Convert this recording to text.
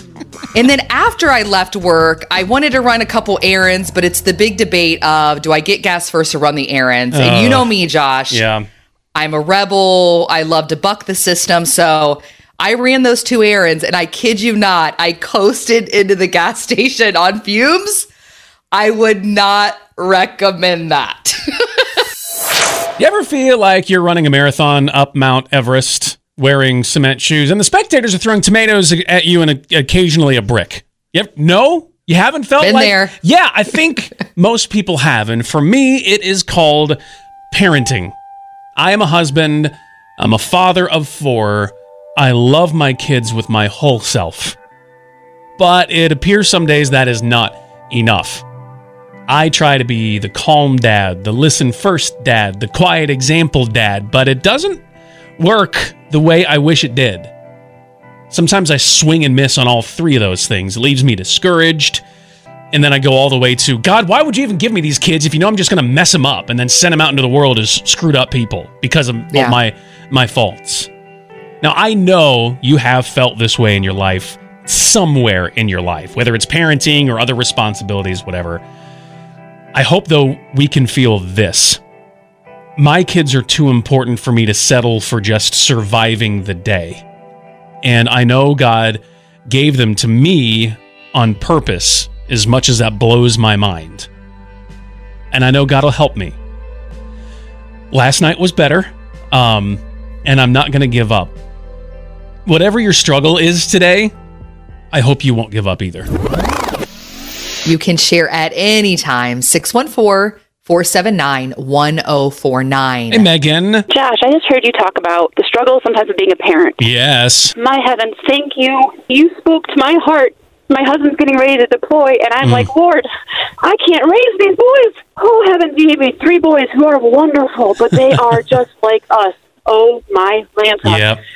And then after I left work, I wanted to run a couple errands, but it's the big debate of do I get gas first or run the errands? and you know me, Josh. Yeah. I'm a rebel. I love to buck the system. So I ran those two errands and I kid you not, I coasted into the gas station on fumes. I would not recommend that. You ever feel like you're running a marathon up Mount Everest wearing cement shoes and the spectators are throwing tomatoes at you and a, occasionally a brick? Yep. No? You haven't felt Been like there. Yeah, I think most people have. And for me, it is called parenting. I am a husband, I'm a father of four, I love my kids with my whole self. But it appears some days that is not enough. I try to be the calm dad, the listen first dad, the quiet example dad, but it doesn't work the way I wish it did. Sometimes I swing and miss on all three of those things. It leaves me discouraged. And then I go all the way to God, why would you even give me these kids if you know I'm just going to mess them up and then send them out into the world as screwed up people because of, Yeah. of my my faults. Now, I know you have felt this way in your life somewhere in your life, whether it's parenting or other responsibilities, whatever. I hope, though, we can feel this. My kids are too important for me to settle for just surviving the day. And I know God gave them to me on purpose, as much as that blows my mind. And I know God will help me. Last night was better, um, and I'm not going to give up. Whatever your struggle is today, I hope you won't give up either. You can share at any time 614 479 1049. Hey, Megan. Josh, I just heard you talk about the struggle sometimes of being a parent. Yes. My heavens, thank you. You spoke to my heart. My husband's getting ready to deploy, and I'm Mm. like, Lord, I can't raise these boys. Oh, heavens, you gave me three boys who are wonderful, but they are just like us. Oh, my Lanta. Yep.